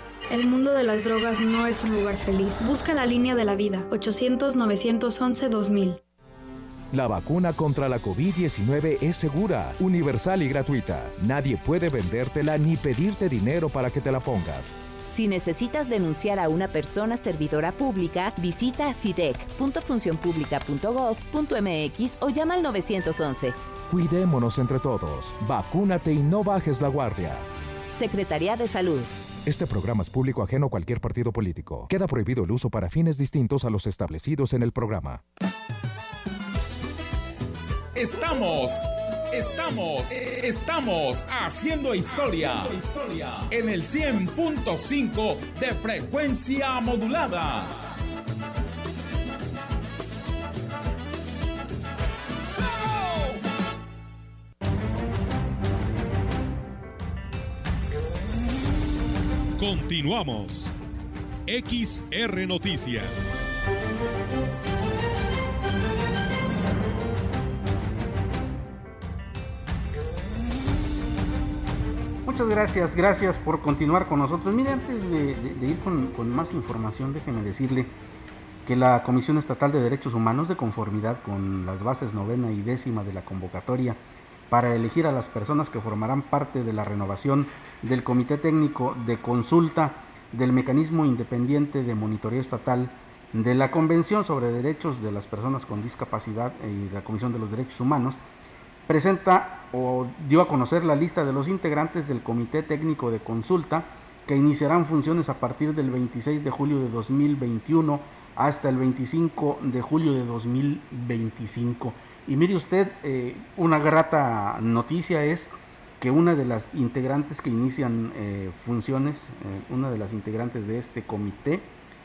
El mundo de las drogas no es un lugar feliz. Busca la línea de la vida, 800-911-2000. La vacuna contra la COVID-19 es segura, universal y gratuita. Nadie puede vendértela ni pedirte dinero para que te la pongas. Si necesitas denunciar a una persona servidora pública, visita sidec.funcionpublica.gov.mx o llama al 911. Cuidémonos entre todos. Vacúnate y no bajes la guardia. Secretaría de Salud. Este programa es público ajeno a cualquier partido político. Queda prohibido el uso para fines distintos a los establecidos en el programa. Estamos, estamos, estamos haciendo historia en el 100.5 de frecuencia modulada. Continuamos. XR Noticias. Muchas gracias, gracias por continuar con nosotros. Mire, antes de, ir con, más información, déjeme decirle que la Comisión Estatal de Derechos Humanos, de conformidad con las bases novena y décima de la convocatoria para elegir a las personas que formarán parte de la renovación del Comité Técnico de Consulta del Mecanismo Independiente de Monitoreo Estatal de la Convención sobre Derechos de las Personas con Discapacidad y de la Comisión de los Derechos Humanos, presenta o dio a conocer la lista de los integrantes del Comité Técnico de Consulta que iniciarán funciones a partir del 26 de julio de 2021 hasta el 25 de julio de 2025. Y mire usted, eh, una grata noticia es que una de las integrantes que inician eh, funciones, eh, una de las integrantes de este comité,